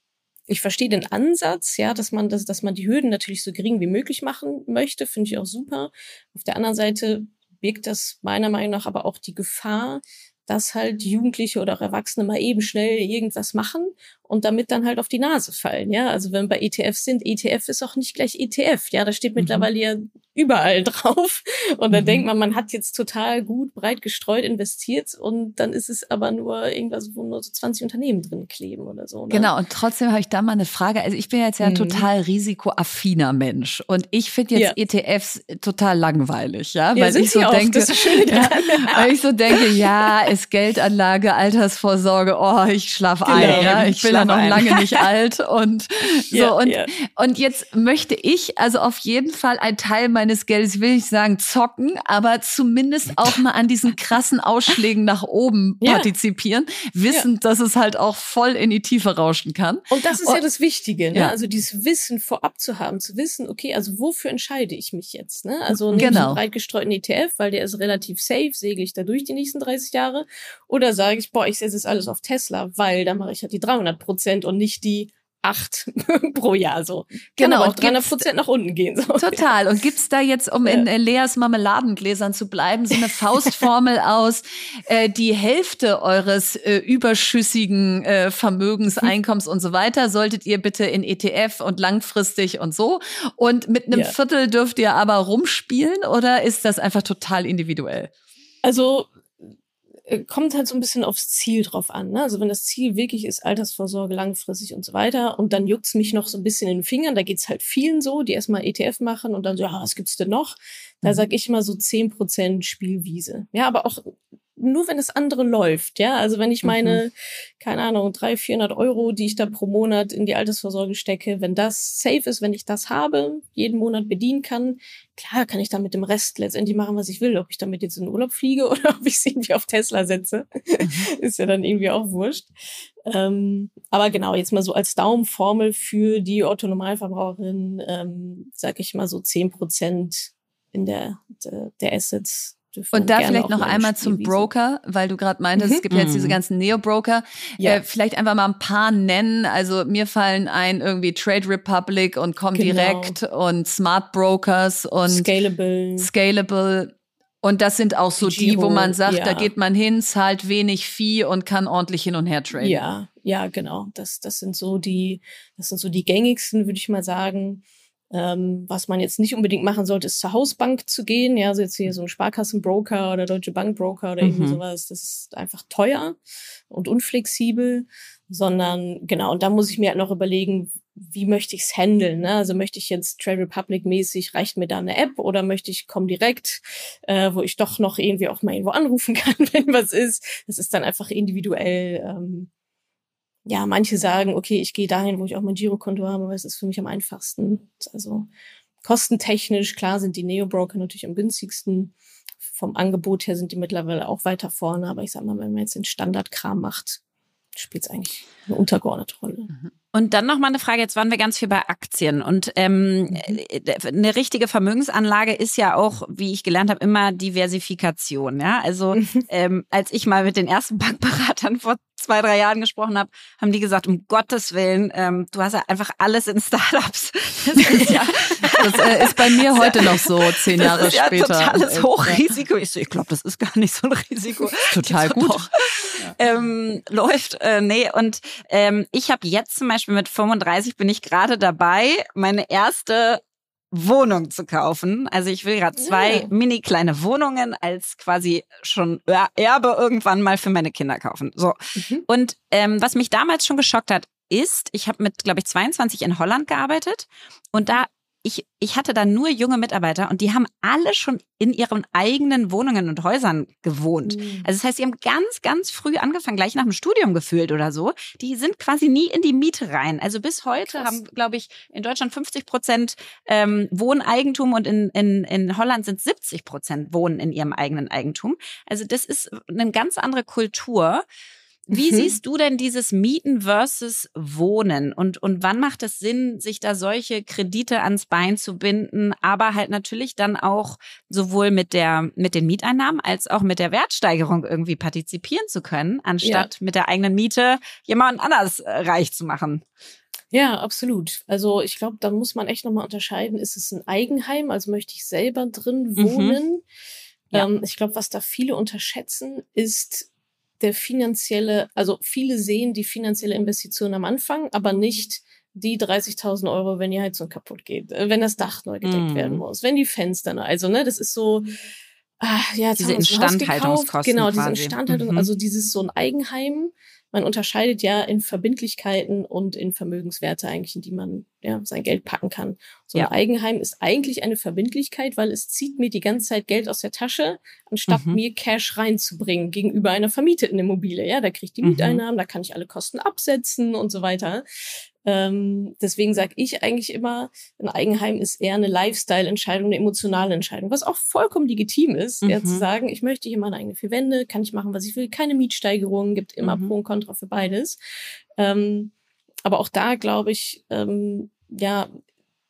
ich verstehe den Ansatz, ja, dass man, das, dass man die Hürden natürlich so gering wie möglich machen möchte, finde ich auch super. Auf der anderen Seite birgt das meiner Meinung nach aber auch die Gefahr, dass halt Jugendliche oder auch Erwachsene mal eben schnell irgendwas machen und damit dann halt auf die Nase fallen. Ja, also wenn wir bei ETF sind, ETF ist auch nicht gleich ETF. Ja, da steht mhm. mittlerweile ja überall drauf. Und dann mhm. denkt man, man hat jetzt total gut breit gestreut investiert und dann ist es aber nur irgendwas, wo nur so 20 Unternehmen drin kleben oder so. Ne? Genau, und trotzdem habe ich da mal eine Frage. Also ich bin jetzt ja ein mhm. total risikoaffiner Mensch und ich finde jetzt ja. ETFs total langweilig, ja, ja weil ich so auch. denke, ja, weil ich so denke, ja, ist Geldanlage, Altersvorsorge, oh, ich schlafe genau, ein, ja, ich bin ja noch ein. lange nicht alt und so und und jetzt möchte ich also auf jeden Fall ein Teil meines Geldes, will ich sagen, zocken, aber zumindest auch mal an diesen krassen Ausschlägen nach oben ja. partizipieren, wissend, ja. dass es halt auch voll in die Tiefe rauschen kann. Und das ist Und, ja das Wichtige, ne? Ja. also dieses Wissen vorab zu haben, zu wissen, okay, also wofür entscheide ich mich jetzt? Ne? Also nehme genau. ich einen breit gestreuten ETF, weil der ist relativ safe, segle ich da durch die nächsten 30 Jahre, oder sage ich, boah, ich setze jetzt alles auf Tesla, weil da mache ich halt die 300 Prozent und nicht die acht pro Jahr so. Kann genau, auch 300 Prozent nach unten gehen. So. Total. Und gibt's da jetzt, um ja. in äh, Leas Marmeladengläsern zu bleiben, so eine Faustformel aus, äh, die Hälfte eures äh, überschüssigen äh, Vermögens. Einkommens und so weiter solltet ihr bitte in ETF und langfristig und so. Und mit einem ja. Viertel dürft ihr aber rumspielen oder ist das einfach total individuell? Also kommt halt so ein bisschen aufs Ziel drauf an. Ne? Also wenn das Ziel wirklich ist, Altersvorsorge langfristig und so weiter, und dann juckt's mich noch so ein bisschen in den Fingern, da geht's halt vielen so, die erstmal ETF machen und dann so, ja, was gibt's denn noch? Da mhm. sag ich immer so zehn Prozent Spielwiese. Ja, aber auch nur wenn das andere läuft, ja. Also wenn ich meine, mhm. keine Ahnung, drei, vierhundert Euro, die ich da pro Monat in die Altersvorsorge stecke, wenn das safe ist, wenn ich das habe, jeden Monat bedienen kann, klar kann ich dann mit dem Rest letztendlich machen, was ich will. Ob ich damit jetzt in den Urlaub fliege oder ob ich es irgendwie auf Tesla setze, mhm. ist ja dann irgendwie auch wurscht. Ähm, aber genau, jetzt mal so als Daumenformel für die Otto-Normalverbraucherin, ähm, sag ich mal so zehn Prozent in der, der, der Assets und da vielleicht noch einmal zum Broker, weil du gerade meintest, mhm. es gibt jetzt diese mhm. ganzen Neo-Broker. Ja. Äh, vielleicht einfach mal ein paar nennen. Also mir fallen ein irgendwie Trade Republic und Comdirect genau. und Smart Brokers und Scalable. Scalable. Und das sind auch so die, wo man sagt, ja. da geht man hin, zahlt wenig Vieh und kann ordentlich hin und her traden. Ja, ja, genau. Das, das sind so die, das sind so die gängigsten, würde ich mal sagen. Ähm, was man jetzt nicht unbedingt machen sollte, ist zur Hausbank zu gehen. Ja, also jetzt hier so ein Sparkassenbroker oder Deutsche Bankbroker oder mhm. irgendwie sowas. Das ist einfach teuer und unflexibel. sondern genau, und da muss ich mir halt noch überlegen, wie möchte ich es handeln? Ne? Also möchte ich jetzt Trade Republic mäßig, reicht mir da eine App oder möchte ich komm direkt, äh, wo ich doch noch irgendwie auch mal irgendwo anrufen kann, wenn was ist. Das ist dann einfach individuell. Ähm, ja, manche sagen, okay, ich gehe dahin, wo ich auch mein Girokonto habe, weil es ist für mich am einfachsten. Also kostentechnisch, klar sind die Neo-Broker natürlich am günstigsten. Vom Angebot her sind die mittlerweile auch weiter vorne, aber ich sag mal, wenn man jetzt den Standardkram macht, spielt es eigentlich eine untergeordnete Rolle. Mhm. Und dann noch mal eine Frage. Jetzt waren wir ganz viel bei Aktien und ähm, mhm. eine richtige Vermögensanlage ist ja auch, wie ich gelernt habe, immer Diversifikation. Ja, also mhm. ähm, als ich mal mit den ersten Bankberatern vor zwei, drei Jahren gesprochen habe, haben die gesagt, um Gottes Willen, ähm, du hast ja einfach alles in Startups. Das ist, ja, das, äh, ist bei mir heute noch so, zehn Jahre ist später. Ja totales Hochrisiko. Ich so, ich glaube, das ist gar nicht so ein Risiko. Total gut. Ja. Ähm, läuft, äh, nee, und ähm, ich habe jetzt zum Beispiel mit 35 bin ich gerade dabei, meine erste Wohnung zu kaufen. Also ich will gerade zwei ja. mini kleine Wohnungen als quasi schon Erbe irgendwann mal für meine Kinder kaufen. So. Mhm. Und ähm, was mich damals schon geschockt hat, ist, ich habe mit, glaube ich, 22 in Holland gearbeitet und da ich, ich hatte da nur junge Mitarbeiter und die haben alle schon in ihren eigenen Wohnungen und Häusern gewohnt. Mhm. Also das heißt, sie haben ganz, ganz früh angefangen, gleich nach dem Studium gefühlt oder so. Die sind quasi nie in die Miete rein. Also bis heute Krass. haben, glaube ich, in Deutschland 50 Prozent ähm, Wohneigentum und in, in, in Holland sind 70 Prozent Wohnen in ihrem eigenen Eigentum. Also das ist eine ganz andere Kultur. Wie mhm. siehst du denn dieses Mieten versus Wohnen? Und, und wann macht es Sinn, sich da solche Kredite ans Bein zu binden, aber halt natürlich dann auch sowohl mit der, mit den Mieteinnahmen als auch mit der Wertsteigerung irgendwie partizipieren zu können, anstatt ja. mit der eigenen Miete jemand anders äh, reich zu machen? Ja, absolut. Also ich glaube, da muss man echt nochmal unterscheiden, ist es ein Eigenheim, also möchte ich selber drin mhm. wohnen? Mhm. Ja. Ähm, ich glaube, was da viele unterschätzen, ist, der finanzielle, also viele sehen die finanzielle Investition am Anfang, aber nicht die 30.000 Euro, wenn die Heizung kaputt geht, äh, wenn das Dach neu gedeckt mm. werden muss, wenn die Fenster neu, also ne, das ist so, ah, ja, diese Instandhaltungskosten. Genau, diese Instandhaltung, mhm. also dieses so ein Eigenheim, man unterscheidet ja in Verbindlichkeiten und in Vermögenswerte eigentlich, in die man ja sein Geld packen kann. So ein Eigenheim ist eigentlich eine Verbindlichkeit, weil es zieht mir die ganze Zeit Geld aus der Tasche, anstatt mhm. mir Cash reinzubringen gegenüber einer vermieteten Immobilie. Ja, da kriege ich die mhm. Mieteinnahmen, da kann ich alle Kosten absetzen und so weiter. Ähm, deswegen sage ich eigentlich immer, ein Eigenheim ist eher eine Lifestyle-Entscheidung, eine emotionale Entscheidung, was auch vollkommen legitim ist, mhm. ja, zu sagen, ich möchte hier meine eigene vier Wände, kann ich machen, was ich will, keine Mietsteigerungen, gibt immer mhm. Pro und Contra für beides. Ähm, aber auch da glaube ich, ähm, ja,